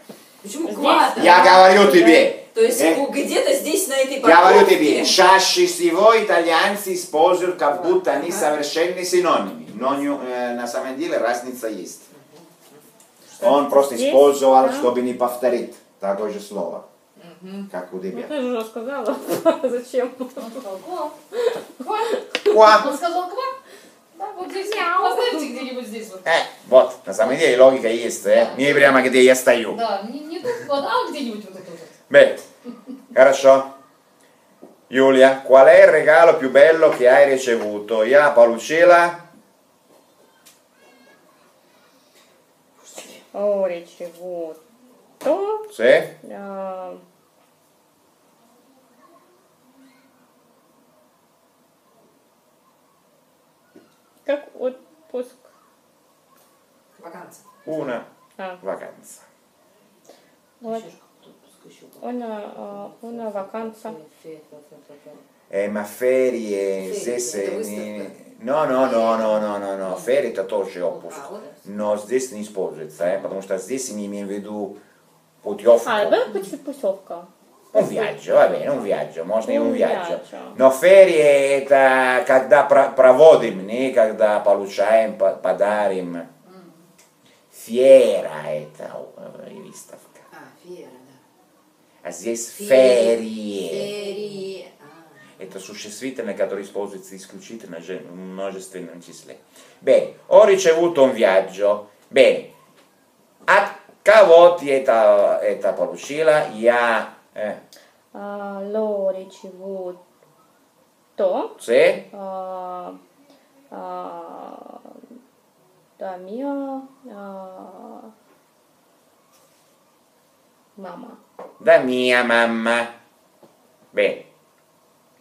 Почему ква? я говорю тебе, То есть э, ку- где-то здесь на этой я говорю парковке. тебе, чаще всего итальянцы используют как будто они совершенно синонимы. Но э, на самом деле разница есть. Он просто Здесь, использовал, да. чтобы не повторить такое же слово, как у Ну, тебя. ты же уже сказала. Зачем? Он сказал ква. Ква. Ква. Он сказал ква. Да, вот здесь. Поставьте где-нибудь здесь вот. Э, вот, на самом деле логика есть, э? не прямо где я стою. Да, не, не тут, а где-нибудь вот это вот. Beh, Хорошо. Giulia, qual è il regalo più bello che hai ricevuto? Я получила... Ho ricevuto... Sì? Uh... Как отпуск? Vacanza. Una ah. vacanza. Vacanza una, uh, una vacanza. Eh, ma ferie, se se... No, no, no, no, no, no, no, ferie to тоже отпуск. Но здесь не используется, eh? потому что здесь мы имеем в виду путевку. А, путевка. Un viaggio, va bene, un viaggio, можно и un viaggio. Но ferie это когда проводим, не когда получаем, подарим. Fiera это rivista a zjes ferie. Ferie. Это существительное, которое используется исключительно в множественном числе. Bene, ho ricevuto un viaggio. Bene, от кого ты это, это получила? Я... Э. Uh, l'ho ricevuto. Sì. Uh, uh, da mia uh, mamma da mia mamma. Bene.